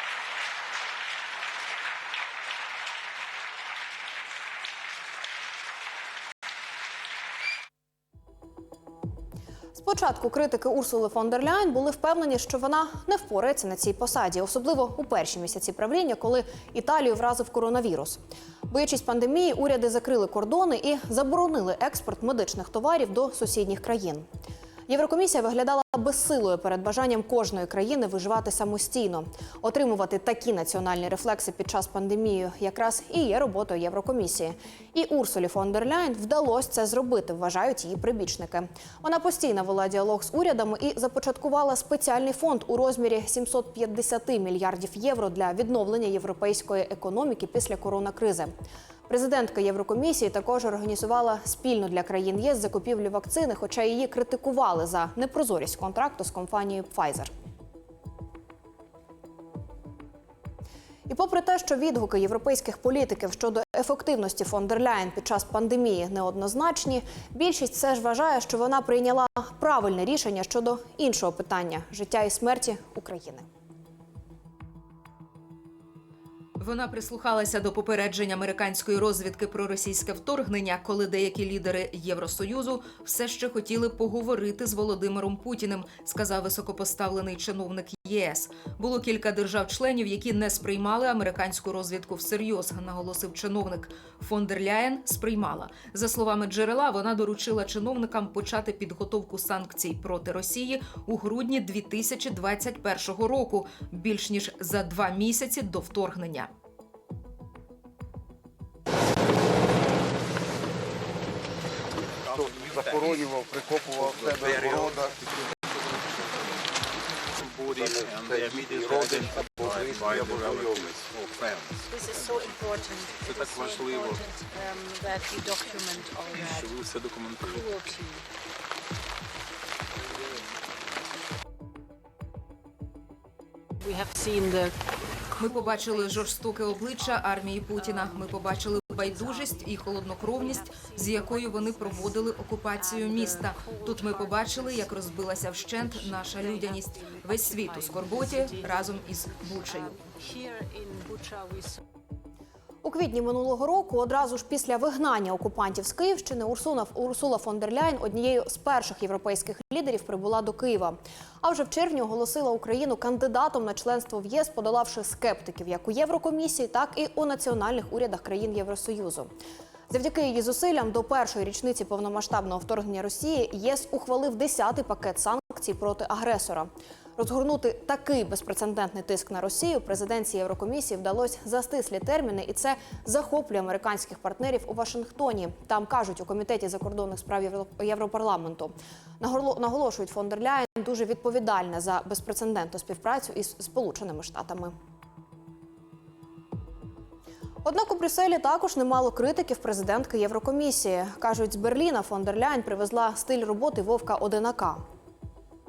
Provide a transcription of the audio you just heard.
Спочатку критики Урсули фон дер Ляйн були впевнені, що вона не впорається на цій посаді, особливо у перші місяці правління, коли Італію вразив коронавірус. Боячись пандемії, уряди закрили кордони і заборонили експорт медичних товарів до сусідніх країн. Єврокомісія виглядала безсилою перед бажанням кожної країни виживати самостійно. Отримувати такі національні рефлекси під час пандемії якраз і є роботою Єврокомісії. І Урсулі фон дер Ляйн вдалося це зробити, вважають її прибічники. Вона постійно вела діалог з урядами і започаткувала спеціальний фонд у розмірі 750 мільярдів євро для відновлення європейської економіки після коронакризи. Президентка Єврокомісії також організувала спільно для країн ЄС закупівлю вакцини, хоча її критикували за непрозорість контракту з компанією Pfizer. І попри те, що відгуки європейських політиків щодо ефективності фон під час пандемії неоднозначні, більшість все ж вважає, що вона прийняла правильне рішення щодо іншого питання життя і смерті України. Вона прислухалася до попереджень американської розвідки про російське вторгнення, коли деякі лідери Євросоюзу все ще хотіли поговорити з Володимиром Путіним, сказав високопоставлений чиновник ЄС. Було кілька держав-членів, які не сприймали американську розвідку всерйоз, наголосив чиновник. Фон дер Ляєн сприймала. За словами джерела, вона доручила чиновникам почати підготовку санкцій проти Росії у грудні 2021 року, більш ніж за два місяці до вторгнення. Захоронював, прикопував в себе в городах. Це так важливо. important um, that we document all that Що ви все документуєте. cruelty. We have seen the Ми побачили жорстоке обличчя армії Путіна. Ми побачили байдужість і холоднокровність, з якою вони проводили окупацію міста. Тут ми побачили, як розбилася вщент наша людяність. Весь світ у скорботі разом із Бучею. У квітні минулого року, одразу ж після вигнання окупантів з Київщини, Урсуна Урсула фон дер Ляйн однією з перших європейських лідерів прибула до Києва. А вже в червні оголосила Україну кандидатом на членство в ЄС, подолавши скептиків як у Єврокомісії, так і у національних урядах країн Євросоюзу. Завдяки її зусиллям до першої річниці повномасштабного вторгнення Росії ЄС ухвалив 10-й пакет санкцій проти агресора. Розгорнути такий безпрецедентний тиск на Росію президенції Єврокомісії вдалося за стислі терміни, і це захоплює американських партнерів у Вашингтоні. Там кажуть у комітеті закордонних справ Євро- Європарламенту. Наголо- Наголошують фон дер Ляєн дуже відповідальна за безпрецедентну співпрацю із Сполученими Штатами. Однак у Брюсселі також немало критиків президентки Єврокомісії. Кажуть, з Берліна фон дер Ляйн привезла стиль роботи Вовка Одинака.